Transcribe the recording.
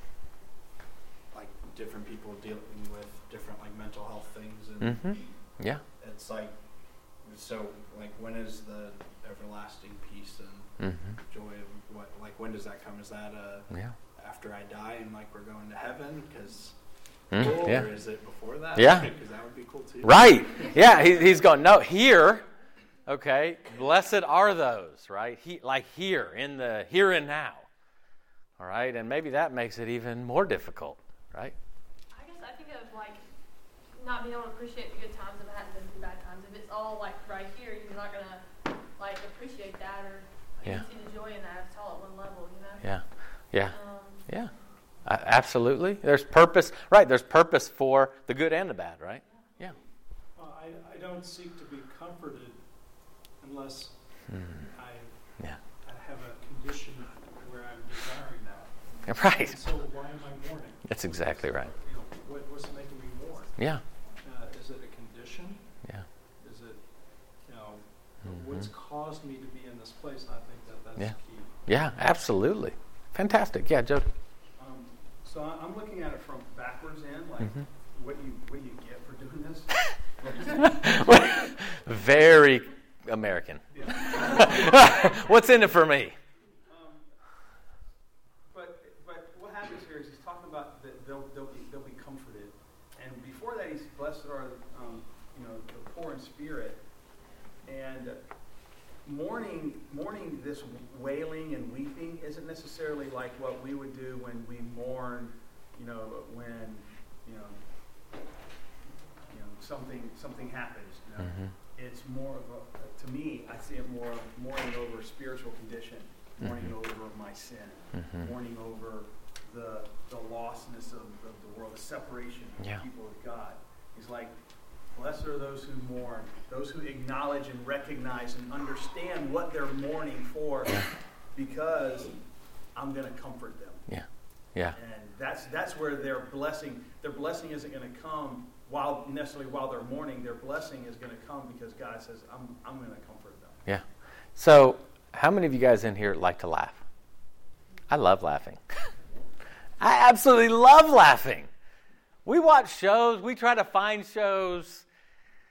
like different people dealing with different like mental health things, and hmm Yeah. It's like, so like when is the everlasting peace and Mm-hmm. joy of what? Like when does that come? Is that uh, Yeah. after I die and like we're going to heaven? Because Mm, cool, yeah. is it before that? Yeah. because that would be cool too. Right. Yeah. He, he's going, no, here, okay, blessed are those, right? He, like here, in the here and now. All right. And maybe that makes it even more difficult, right? I guess I think of like not being able to appreciate the good times if it hadn't been through bad times. If it's all like right here, you're not gonna like appreciate that or Yeah. even see the joy in that. If it's all at one level, you know. Yeah. Yeah. Um, Yeah. Uh, absolutely. There's purpose, right? There's purpose for the good and the bad, right? Yeah. Well, I, I don't seek to be comforted unless I, Yeah. I have a condition where I'm desiring that. Right. And so why am I mourning? That's exactly right. You know, what, what's making me mourn? Yeah. Uh, is it a condition? Yeah. Is it, you know, Mhm. what's caused me to be in this place? And I think that that's Yeah. key. Yeah. Absolutely. Fantastic. Yeah, Joe. So I'm looking at it from backwards in, like Mhm. what do you what do you get for doing this? Very American. What's in it for me? Um, but but what happens here is he's talking about that they'll they'll be they'll be comforted, and before that he's blessed are um, you know the poor in spirit, and mourning mourning this wailing and weeping necessarily like what we would do when we mourn, you know when you know you know something something happens. You know? Mhm. it's more of a, to me, I see it more of mourning over a spiritual condition, mourning Mhm. over my sin, Mhm. mourning over the the lostness of, of the world, the separation of Yeah. the people with God. He's like, blessed are those who mourn, those who acknowledge and recognize and understand what they're mourning for, because I'm going to comfort them. Yeah. Yeah. And that's that's where their blessing their blessing isn't going to come while necessarily while they're mourning. Their blessing is going to come because God says, "I'm I'm going to comfort them." Yeah. So, how many of you guys in here like to laugh? I love laughing. I absolutely love laughing. We watch shows, we try to find shows